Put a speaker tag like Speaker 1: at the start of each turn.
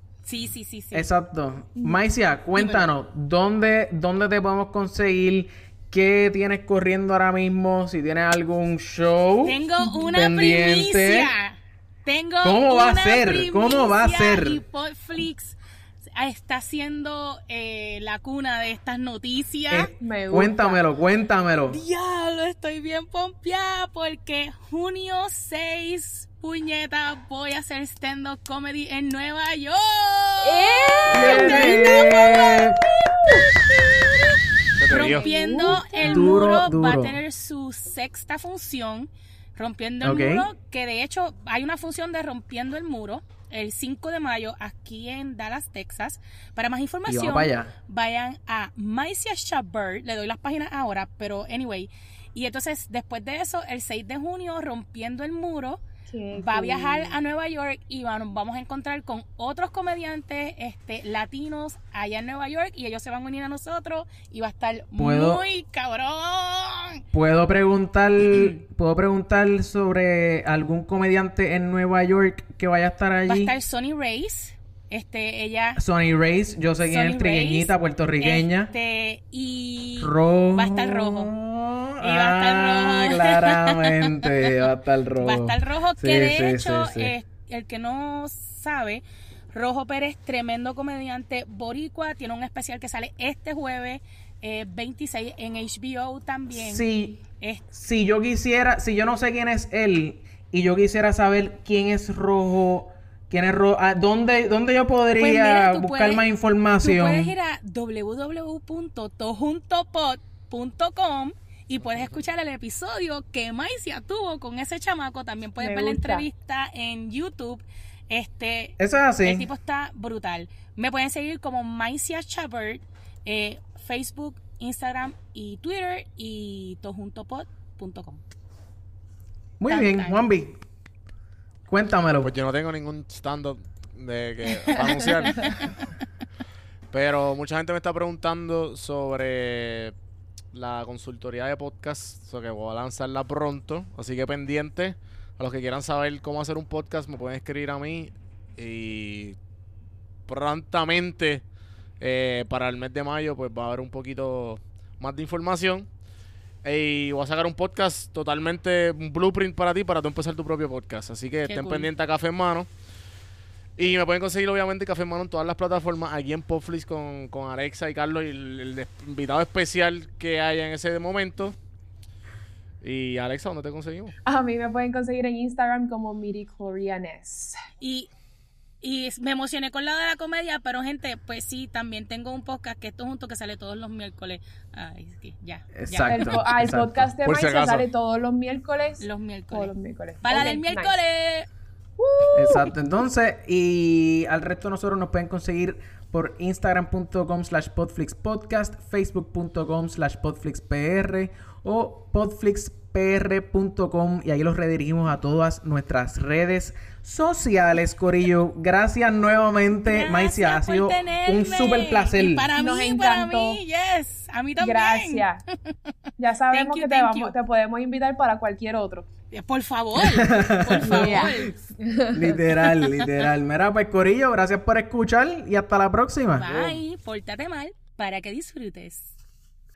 Speaker 1: Sí, sí, sí, sí.
Speaker 2: Exacto. Maicia, cuéntanos, ¿dónde, ¿dónde te podemos conseguir? ¿Qué tienes corriendo ahora mismo? Si tienes algún show
Speaker 1: Tengo una
Speaker 2: pendiente.
Speaker 1: primicia. Tengo
Speaker 2: ¿Cómo va a ser? ¿Cómo va a ser?
Speaker 1: Y Podflix está siendo eh, la cuna de estas noticias.
Speaker 2: Eh,
Speaker 3: Me gusta.
Speaker 2: cuéntamelo, cuéntamelo.
Speaker 1: Diablo, estoy bien pompeada porque junio 6, puñeta, voy a hacer stand-up comedy en Nueva York.
Speaker 2: Eh.
Speaker 1: Rompiendo el
Speaker 2: Duro,
Speaker 1: muro va a
Speaker 2: duro.
Speaker 1: tener su sexta función. Rompiendo el muro, que de hecho hay una función de Rompiendo el muro el 5 de mayo aquí en Dallas, Texas. Para más información, vayan a Maicia Shabert, le doy las páginas ahora, pero anyway. Y entonces, después de eso, el 6 de junio, Rompiendo el Muro,
Speaker 3: Qué
Speaker 1: va a viajar a Nueva York y va- nos vamos a encontrar con otros comediantes este, latinos allá en Nueva York y ellos se van a unir a nosotros y va a estar
Speaker 2: ¿Puedo?
Speaker 1: muy cabrón.
Speaker 2: ¿Puedo preguntar, ¿Puedo preguntar sobre algún comediante en Nueva York que vaya a estar
Speaker 1: Va a
Speaker 2: allí?
Speaker 1: estar Sonny Race, este, ella...
Speaker 2: Sonny Race, yo sé quién es, trigueñita,
Speaker 1: Race,
Speaker 2: puertorriqueña.
Speaker 1: Este, y...
Speaker 2: Rojo.
Speaker 1: Va a estar rojo. Y va a estar
Speaker 2: Ah,
Speaker 1: rojo.
Speaker 2: claramente, va a estar rojo.
Speaker 1: Va a estar Rojo,
Speaker 2: Sí,
Speaker 1: que de
Speaker 2: sí,
Speaker 1: hecho,
Speaker 2: sí, sí.
Speaker 1: eh, el que no sabe, Rojo Pérez, tremendo comediante boricua, tiene un especial que sale este jueves eh, 26 en HBO también.
Speaker 2: Si,
Speaker 1: Es-
Speaker 2: si yo quisiera, si yo no sé quién es él y yo quisiera saber quién es rojo, quién es rojo, ah, ¿dónde, ¿dónde yo podría
Speaker 1: Pues mira,
Speaker 2: buscar
Speaker 1: puedes-
Speaker 2: más
Speaker 1: Tú
Speaker 2: información?
Speaker 1: puedes ir a www.tojuntopod.com y puedes escuchar el episodio que Maicia tuvo con ese chamaco. También puedes
Speaker 3: Me
Speaker 1: ver la entrevista en YouTube. Este,
Speaker 2: Eso es así.
Speaker 1: El tipo está brutal. Me pueden seguir como Maicia Chabert, eh, Facebook, Instagram y Twitter y tojuntopod.com.
Speaker 2: Muy
Speaker 1: tan,
Speaker 2: bien,
Speaker 1: tan.
Speaker 2: Juanvi. Cuéntamelo.
Speaker 4: Pues yo no tengo ningún stand-up de que anunciar. Pero mucha gente me está preguntando sobre la consultoría de podcast, so que voy a lanzarla pronto, así que pendiente. A los que quieran saber cómo hacer un podcast me pueden escribir a mí y prontamente eh, para el mes de mayo pues va a haber un poquito más de información. Y voy a sacar un podcast totalmente, un blueprint para ti, para tú empezar tu propio podcast. Así que estén
Speaker 1: cool.
Speaker 4: pendientes a Café en Mano. Y me pueden conseguir, obviamente, Café en Mano en todas las plataformas. Aquí en Popflix con, con Alexa y Carlos y el, invitado especial que haya en ese momento. Y Alexa, ¿dónde te conseguimos?
Speaker 3: A mí me pueden conseguir en Instagram como Miriclorianes.
Speaker 1: Y Y me emocioné con la de la comedia, pero gente, pues sí, también tengo un podcast que esto junto que sale todos los miércoles. Ay, es que ya.
Speaker 3: Exacto. El, ah, el podcast de Mike sale todos los miércoles.
Speaker 1: Los miércoles.
Speaker 3: Todos los miércoles.
Speaker 1: Para el miércoles.
Speaker 2: Exacto, entonces, y al resto nosotros nos pueden conseguir por instagram.com slash podflixpodcast, facebook.com slash podflixpr o podflixpr.com y ahí los redirigimos a todas nuestras redes sociales, Corillo. Gracias nuevamente, Maicia. Ha sido un súper placer.
Speaker 1: para Nos mí, para mí, yes. A mí también.
Speaker 3: Gracias. Ya sabemos que te, vamos, te podemos invitar para cualquier otro.
Speaker 1: Eh, por favor, por favor.
Speaker 2: literal, literal. Mira, pues Corillo, gracias por escuchar y hasta la próxima.
Speaker 1: Bye, pórtate mal para que disfrutes.